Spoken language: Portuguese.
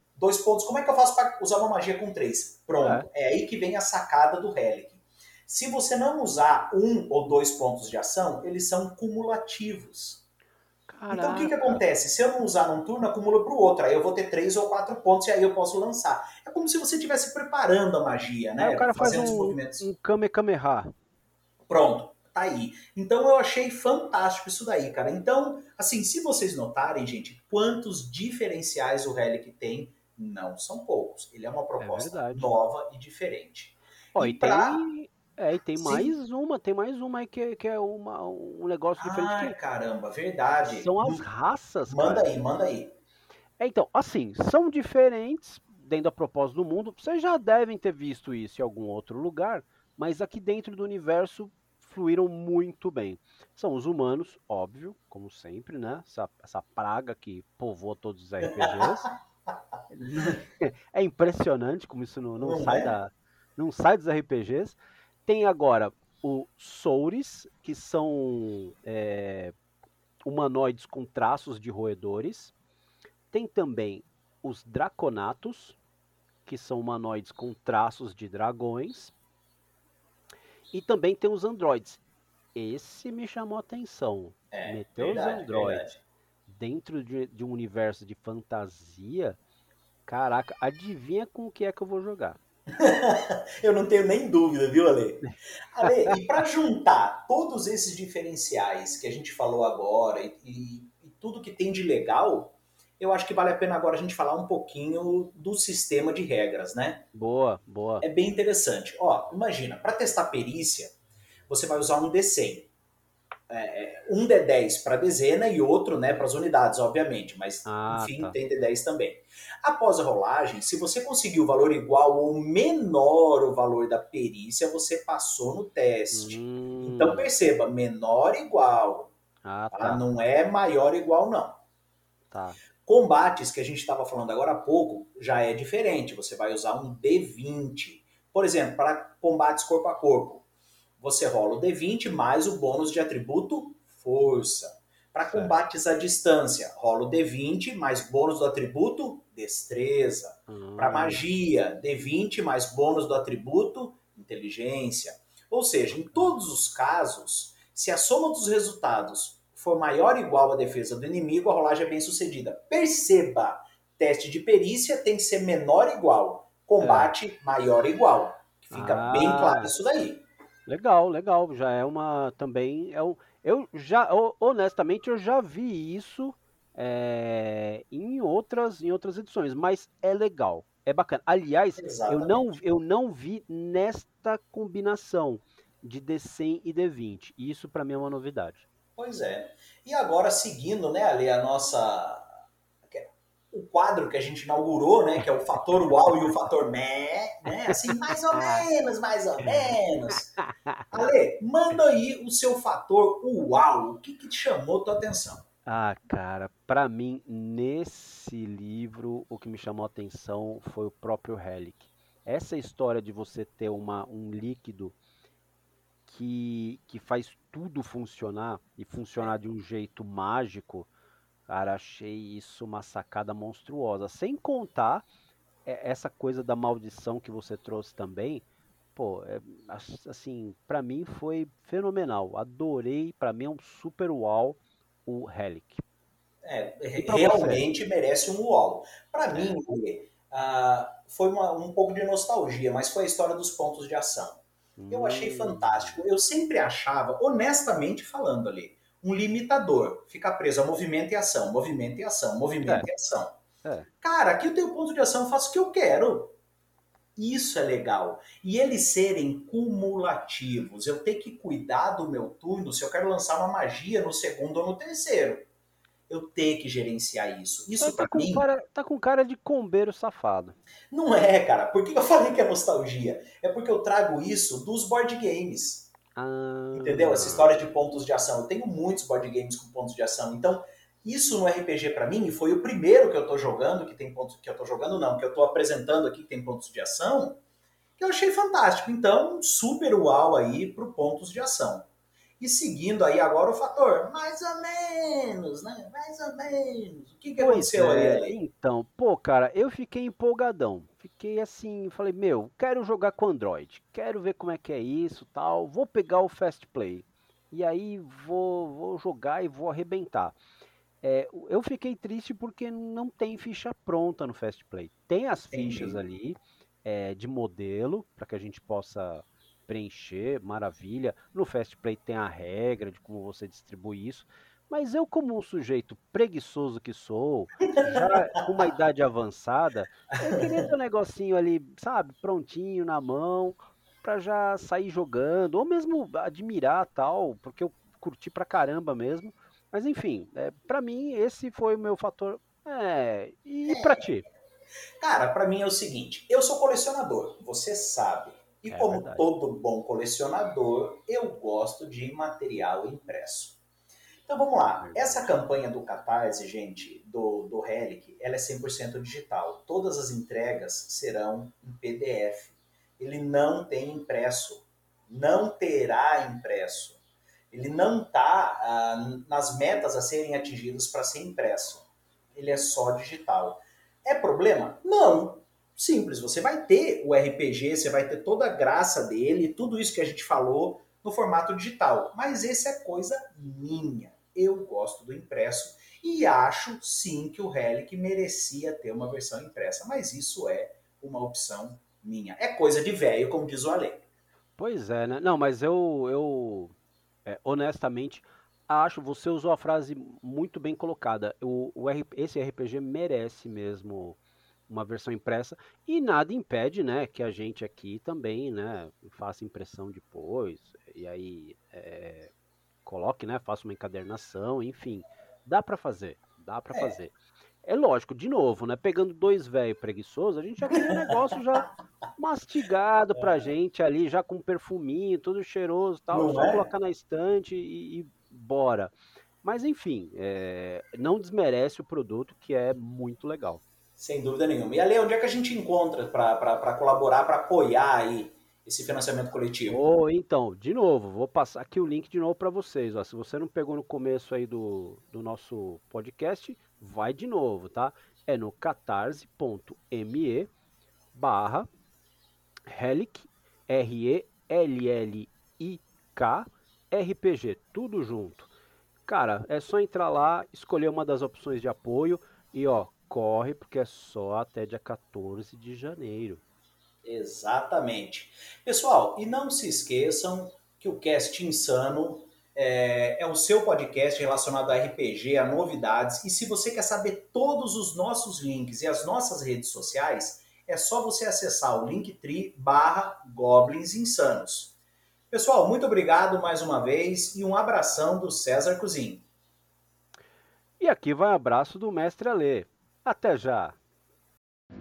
Dois pontos, como é que eu faço para usar uma magia com três? Pronto. É. é aí que vem a sacada do Relic. Se você não usar um ou dois pontos de ação, eles são cumulativos. Caraca. Então o que, que acontece? Se eu não usar num turno, acumula para o outro. Aí eu vou ter três ou quatro pontos e aí eu posso lançar. É como se você estivesse preparando a magia, né? Aí o cara Fazendo faz um, movimentos. um Kamehameha. Pronto, tá aí. Então eu achei fantástico isso daí, cara. Então, assim, se vocês notarem, gente, quantos diferenciais o Relic tem, não são poucos. Ele é uma proposta é nova e diferente. Ó, e, e pra... tem é, e tem Sim. mais uma, tem mais uma aí que, que é uma, um negócio diferente. Ai, que caramba, verdade. São as raças. Manda cara. aí, manda aí. É, então, assim, são diferentes dentro da proposta do mundo. Vocês já devem ter visto isso em algum outro lugar, mas aqui dentro do universo fluíram muito bem. São os humanos, óbvio, como sempre, né? Essa, essa praga que povoa todos os RPGs. é impressionante como isso não, não, não sai é? da. Não sai dos RPGs. Tem agora o Soures, que são é, humanoides com traços de roedores. Tem também os Draconatos, que são humanoides com traços de dragões. E também tem os androides. Esse me chamou a atenção. É, Meter os androides dentro de, de um universo de fantasia. Caraca, adivinha com o que é que eu vou jogar? eu não tenho nem dúvida, viu, Ale? Ale, e para juntar todos esses diferenciais que a gente falou agora e, e, e, tudo que tem de legal, eu acho que vale a pena agora a gente falar um pouquinho do sistema de regras, né? Boa, boa. É bem interessante. Ó, imagina, para testar perícia, você vai usar um D100. É, é um D10 para dezena e outro né, para as unidades, obviamente, mas ah, enfim, tá. tem D10 também. Após a rolagem, se você conseguir o valor igual ou menor o valor da perícia, você passou no teste. Hum. Então perceba, menor igual. Ah, tá? Tá? Não é maior igual, não. Tá. Combates, que a gente estava falando agora há pouco, já é diferente. Você vai usar um D20. Por exemplo, para combates corpo a corpo, você rola o D20 mais o bônus de atributo força. Para combates à distância, rola o D20 mais bônus do atributo destreza. Hum. Para magia, D20 mais bônus do atributo inteligência. Ou seja, em todos os casos, se a soma dos resultados for maior ou igual à defesa do inimigo, a rolagem é bem sucedida. Perceba, teste de perícia tem que ser menor ou igual, combate é. maior ou igual. Fica ah, bem claro isso daí. Legal, legal. Já é uma também é um, eu já honestamente eu já vi isso é, em outras em outras edições, mas é legal, é bacana. Aliás, eu não eu não vi nesta combinação de D100 e D20. Isso para mim é uma novidade. Pois é. E agora, seguindo, né, ali a nossa. O quadro que a gente inaugurou, né? Que é o fator uau e o fator mé, né? Assim, mais ou menos, mais ou menos. Ale, manda aí o seu fator uau. O que, que te chamou tua atenção? Ah, cara, para mim, nesse livro, o que me chamou a atenção foi o próprio Relic. Essa história de você ter uma, um líquido que, que faz tudo funcionar e funcionar de um jeito mágico, cara, achei isso uma sacada monstruosa. Sem contar é, essa coisa da maldição que você trouxe também. Pô, é, assim, para mim foi fenomenal. Adorei, para mim é um super uau o Relic. É, realmente você? merece um uau. Para é. mim, uh, foi uma, um pouco de nostalgia, mas foi a história dos pontos de ação. Eu achei hum. fantástico. Eu sempre achava, honestamente falando ali, um limitador. Ficar preso a movimento e ação, movimento e ação, movimento é. e ação. É. Cara, aqui eu tenho ponto de ação, eu faço o que eu quero. Isso é legal. E eles serem cumulativos. Eu tenho que cuidar do meu turno se eu quero lançar uma magia no segundo ou no terceiro eu ter que gerenciar isso. Isso tá, tá com mim. Cara, tá com cara de combeiro safado. Não é, cara. Por que eu falei que é nostalgia? É porque eu trago isso dos board games. Ah. Entendeu? Essa história de pontos de ação. Eu tenho muitos board games com pontos de ação. Então, isso no RPG para mim foi o primeiro que eu tô jogando, que tem pontos que eu tô jogando não, que eu tô apresentando aqui que tem pontos de ação, que eu achei fantástico. Então, super uau aí pro pontos de ação. E seguindo aí agora o fator, mais ou menos, né? Mais ou menos. O que, que aconteceu é, aí? Então, pô, cara, eu fiquei empolgadão. Fiquei assim, falei, meu, quero jogar com Android. Quero ver como é que é isso tal. Vou pegar o Fast Play. E aí vou, vou jogar e vou arrebentar. É, eu fiquei triste porque não tem ficha pronta no Fast Play. Tem as fichas Entendi. ali é, de modelo para que a gente possa preencher, maravilha. No Fast Play tem a regra de como você distribui isso. Mas eu, como um sujeito preguiçoso que sou, já com uma idade avançada, eu queria ter um negocinho ali, sabe, prontinho na mão, para já sair jogando, ou mesmo admirar tal, porque eu curti pra caramba mesmo. Mas enfim, é, para mim esse foi o meu fator. É, e para ti? Cara, para mim é o seguinte, eu sou colecionador, você sabe. E é como verdade. todo bom colecionador, eu gosto de material impresso. Então vamos lá. Essa campanha do Catarse, gente, do, do Relic, ela é 100% digital. Todas as entregas serão em PDF. Ele não tem impresso. Não terá impresso. Ele não está ah, nas metas a serem atingidas para ser impresso. Ele é só digital. É problema? Não. Simples, você vai ter o RPG, você vai ter toda a graça dele, tudo isso que a gente falou no formato digital. Mas esse é coisa minha. Eu gosto do impresso e acho sim que o Relic merecia ter uma versão impressa, mas isso é uma opção minha. É coisa de velho, como diz o Ale. Pois é, né? Não, mas eu, eu é, honestamente, Acho, você usou a frase muito bem colocada. O, o esse RPG merece mesmo uma versão impressa e nada impede, né, que a gente aqui também, né, faça impressão depois e aí é, coloque, né, faça uma encadernação, enfim, dá para fazer, dá para é. fazer. É lógico, de novo, né? Pegando dois velhos preguiçosos, a gente já queria um negócio já mastigado pra é. gente ali, já com perfuminho, tudo cheiroso tal. Não só é? colocar na estante e, e bora. Mas enfim, é, não desmerece o produto, que é muito legal. Sem dúvida nenhuma. E Ale, onde é que a gente encontra para colaborar, para apoiar aí esse financiamento coletivo? Oh, então, de novo, vou passar aqui o link de novo para vocês. Ó. Se você não pegou no começo aí do, do nosso podcast, vai de novo, tá? É no catarse.me barra Relic, R-E-L-L-I-K, RPG, tudo junto. Cara, é só entrar lá, escolher uma das opções de apoio e ó, corre porque é só até dia 14 de janeiro. Exatamente. Pessoal, e não se esqueçam que o Cast Insano é, é, o seu podcast relacionado a RPG, a novidades. E se você quer saber todos os nossos links e as nossas redes sociais, é só você acessar o linktree barra Goblins Insanos. Pessoal, muito obrigado mais uma vez e um abração do César Cozinho. E aqui vai abraço do Mestre Alê. Até já!